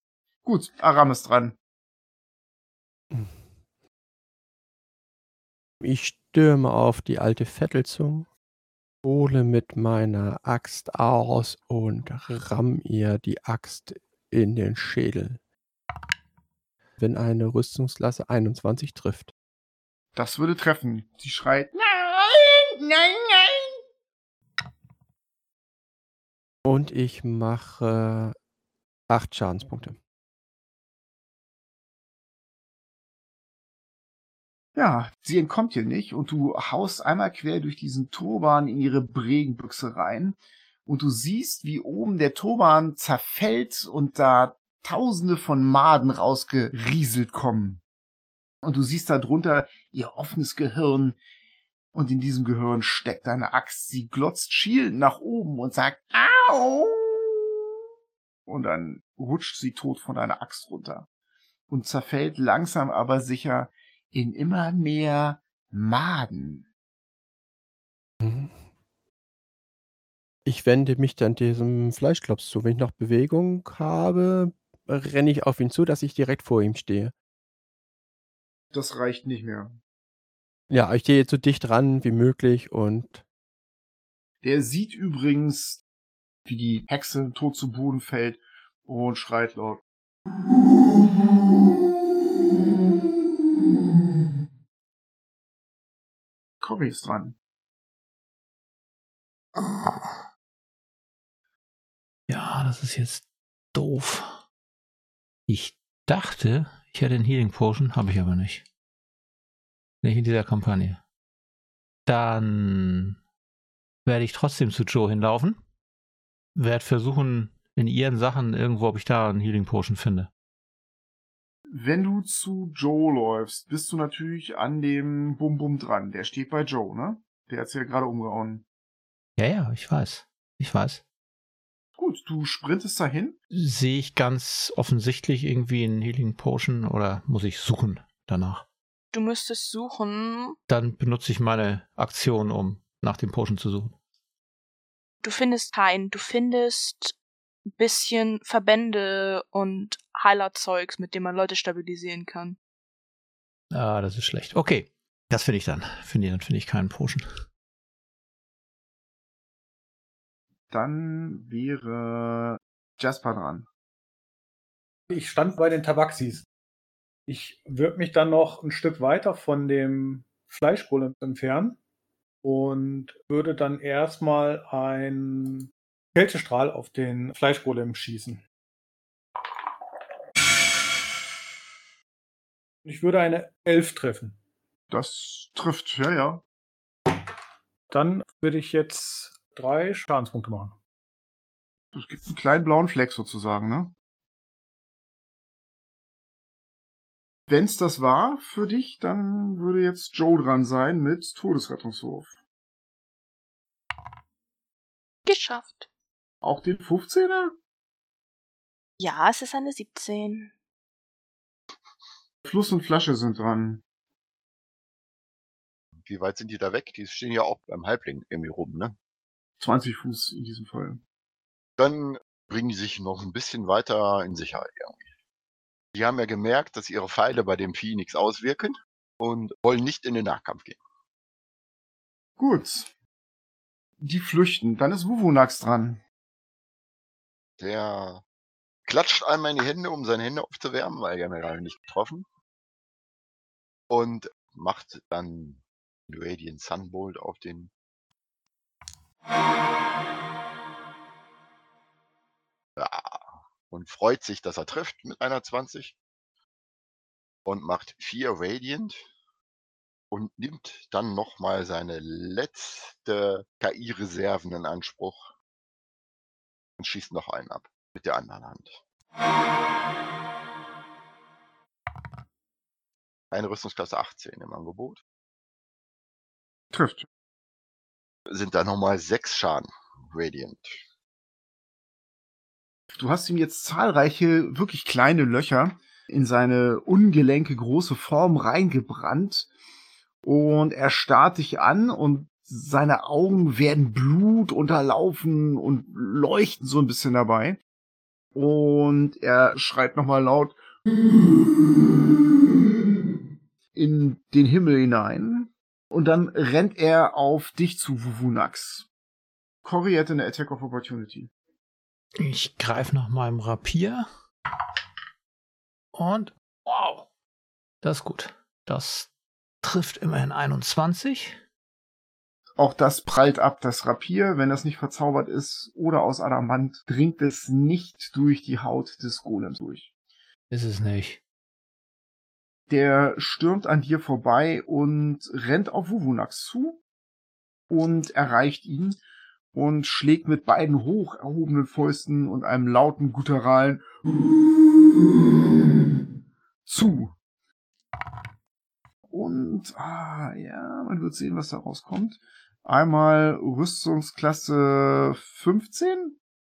Gut, Aram ist dran. Ich stürme auf die alte Vettel zu, hole mit meiner Axt aus und ramm ihr die Axt in den Schädel. Wenn eine Rüstungsklasse 21 trifft. Das würde treffen. Sie schreit. Nein, nein, nein. Und ich mache 8 Schadenspunkte. Ja, sie entkommt dir nicht und du haust einmal quer durch diesen Turban in ihre Bregenbüchse rein und du siehst, wie oben der Turban zerfällt und da tausende von Maden rausgerieselt kommen. Und du siehst da drunter ihr offenes Gehirn und in diesem Gehirn steckt eine Axt. Sie glotzt schielend nach oben und sagt Au! Und dann rutscht sie tot von deiner Axt runter und zerfällt langsam aber sicher in immer mehr Maden. Mhm. Ich wende mich dann diesem Fleischklops zu. Wenn ich noch Bewegung habe, renne ich auf ihn zu, dass ich direkt vor ihm stehe. Das reicht nicht mehr. Ja, ich gehe so dicht ran wie möglich und Der sieht übrigens, wie die Hexe tot zu Boden fällt und schreit laut. Cory ist dran. Ja, das ist jetzt doof. Ich dachte, ich hätte einen Healing Potion, habe ich aber nicht. Nicht in dieser Kampagne. Dann werde ich trotzdem zu Joe hinlaufen. Werde versuchen, in ihren Sachen irgendwo, ob ich da einen Healing Potion finde. Wenn du zu Joe läufst, bist du natürlich an dem Bum Bum dran. Der steht bei Joe, ne? Der hat's ja gerade umgehauen. Ja, ja, ich weiß. Ich weiß. Gut, du sprintest dahin. Sehe ich ganz offensichtlich irgendwie einen Healing Potion oder muss ich suchen danach? Du müsstest suchen. Dann benutze ich meine Aktion, um nach dem Potion zu suchen. Du findest keinen. Du findest ein bisschen Verbände und Heilerzeugs, mit dem man Leute stabilisieren kann. Ah, das ist schlecht. Okay, das finde ich dann. Finde ich, dann finde ich keinen Potion. Dann wäre Jasper dran. Ich stand bei den Tabaxis. Ich würde mich dann noch ein Stück weiter von dem Fleischgolem entfernen und würde dann erstmal einen Kältestrahl auf den Fleischgolem schießen. Ich würde eine Elf treffen. Das trifft, ja, ja. Dann würde ich jetzt drei Schadenspunkte machen. Es gibt einen kleinen blauen Fleck sozusagen, ne? Wenn's das war für dich, dann würde jetzt Joe dran sein mit Todesrettungswurf. Geschafft. Auch den 15er? Ja, es ist eine 17. Fluss und Flasche sind dran. Wie weit sind die da weg? Die stehen ja auch beim Halbling irgendwie rum, ne? 20 Fuß in diesem Fall. Dann bringen die sich noch ein bisschen weiter in Sicherheit irgendwie. Die haben ja gemerkt, dass ihre Pfeile bei dem Vieh nichts auswirken. und wollen nicht in den Nahkampf gehen. Gut. Die flüchten. Dann ist Wuvunax dran. Der klatscht einmal in die Hände, um seine Hände aufzuwärmen, weil er gerade nicht getroffen. Und macht dann Radiant Sunbolt auf den. Ja. Und freut sich, dass er trifft mit einer 20. Und macht vier Radiant. Und nimmt dann nochmal seine letzte KI-Reserven in Anspruch. Und schießt noch einen ab. Mit der anderen Hand. Eine Rüstungsklasse 18 im Angebot. Trifft. Sind da nochmal sechs Schaden. Radiant. Du hast ihm jetzt zahlreiche, wirklich kleine Löcher in seine ungelenke große Form reingebrannt. Und er starrt dich an und seine Augen werden Blut unterlaufen und leuchten so ein bisschen dabei. Und er schreit nochmal laut in den Himmel hinein. Und dann rennt er auf dich zu, Wuvunax. Cory hätte eine Attack of Opportunity. Ich greife nach meinem Rapier. Und wow. Das ist gut. Das trifft immerhin 21. Auch das prallt ab. Das Rapier, wenn das nicht verzaubert ist oder aus Adamant, dringt es nicht durch die Haut des Golems durch. Ist es nicht. Der stürmt an dir vorbei und rennt auf Wuvunax zu und erreicht ihn und schlägt mit beiden hoch erhobenen Fäusten und einem lauten gutturalen zu. Und, ah, ja, man wird sehen, was da rauskommt. Einmal Rüstungsklasse 15